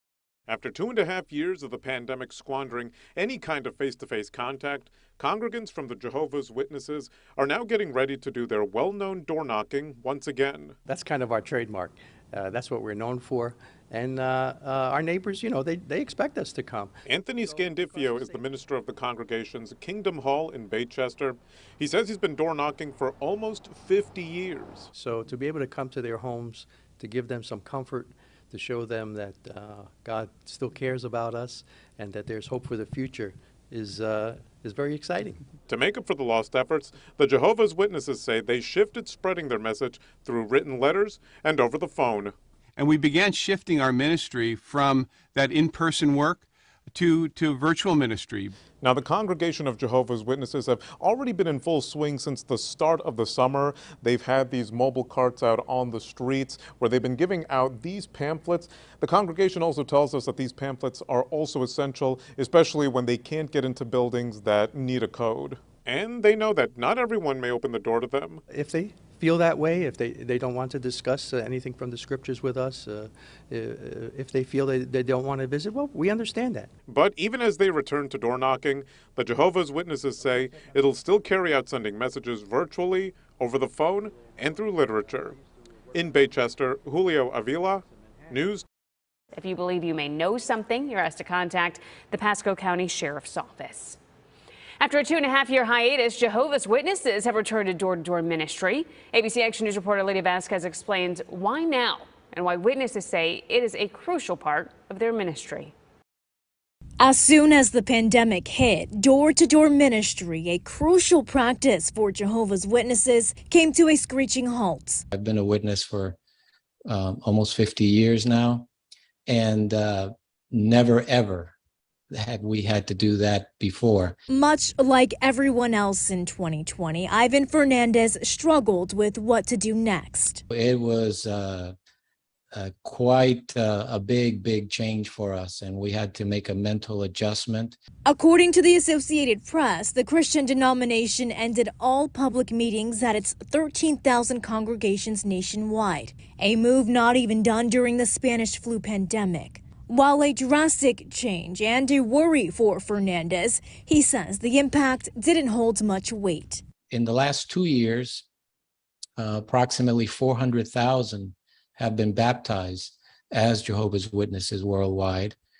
After two and a half years of the pandemic squandering any kind of face to face contact, congregants from the Jehovah's Witnesses are now getting ready to do their well known door knocking once again. That's kind of our trademark. Uh, that's what we're known for. And uh, uh, our neighbors, you know, they, they expect us to come. Anthony Scandifio is the minister of the congregation's Kingdom Hall in Baychester. He says he's been door knocking for almost 50 years. So to be able to come to their homes, to give them some comfort, to show them that uh, God still cares about us and that there's hope for the future is, uh, is very exciting. To make up for the lost efforts, the Jehovah's Witnesses say they shifted spreading their message through written letters and over the phone. And we began shifting our ministry from that in person work to, to virtual ministry. Now, the Congregation of Jehovah's Witnesses have already been in full swing since the start of the summer. They've had these mobile carts out on the streets where they've been giving out these pamphlets. The congregation also tells us that these pamphlets are also essential, especially when they can't get into buildings that need a code. And they know that not everyone may open the door to them. If they feel that way, if they, they don't want to discuss uh, anything from the scriptures with us, uh, uh, if they feel they, they don't want to visit, well, we understand that. But even as they return to door knocking, the Jehovah's Witnesses say it'll still carry out sending messages virtually, over the phone, and through literature. In Baychester, Julio Avila, News. If you believe you may know something, you're asked to contact the Pasco County Sheriff's Office. After a two and a half year hiatus, Jehovah's Witnesses have returned to door to door ministry. ABC Action News reporter Lydia Vasquez explains why now and why witnesses say it is a crucial part of their ministry. As soon as the pandemic hit, door to door ministry, a crucial practice for Jehovah's Witnesses, came to a screeching halt. I've been a witness for um, almost 50 years now, and uh, never ever had we had to do that before. Much like everyone else in 2020, Ivan Fernandez struggled with what to do next. It was uh, uh, quite uh, a big, big change for us, and we had to make a mental adjustment. According to the Associated Press, the Christian denomination ended all public meetings at its 13,000 congregations nationwide, a move not even done during the Spanish flu pandemic. While a drastic change and a worry for Fernandez, he says the impact didn't hold much weight. In the last two years, uh, approximately 400,000 have been baptized as Jehovah's Witnesses worldwide,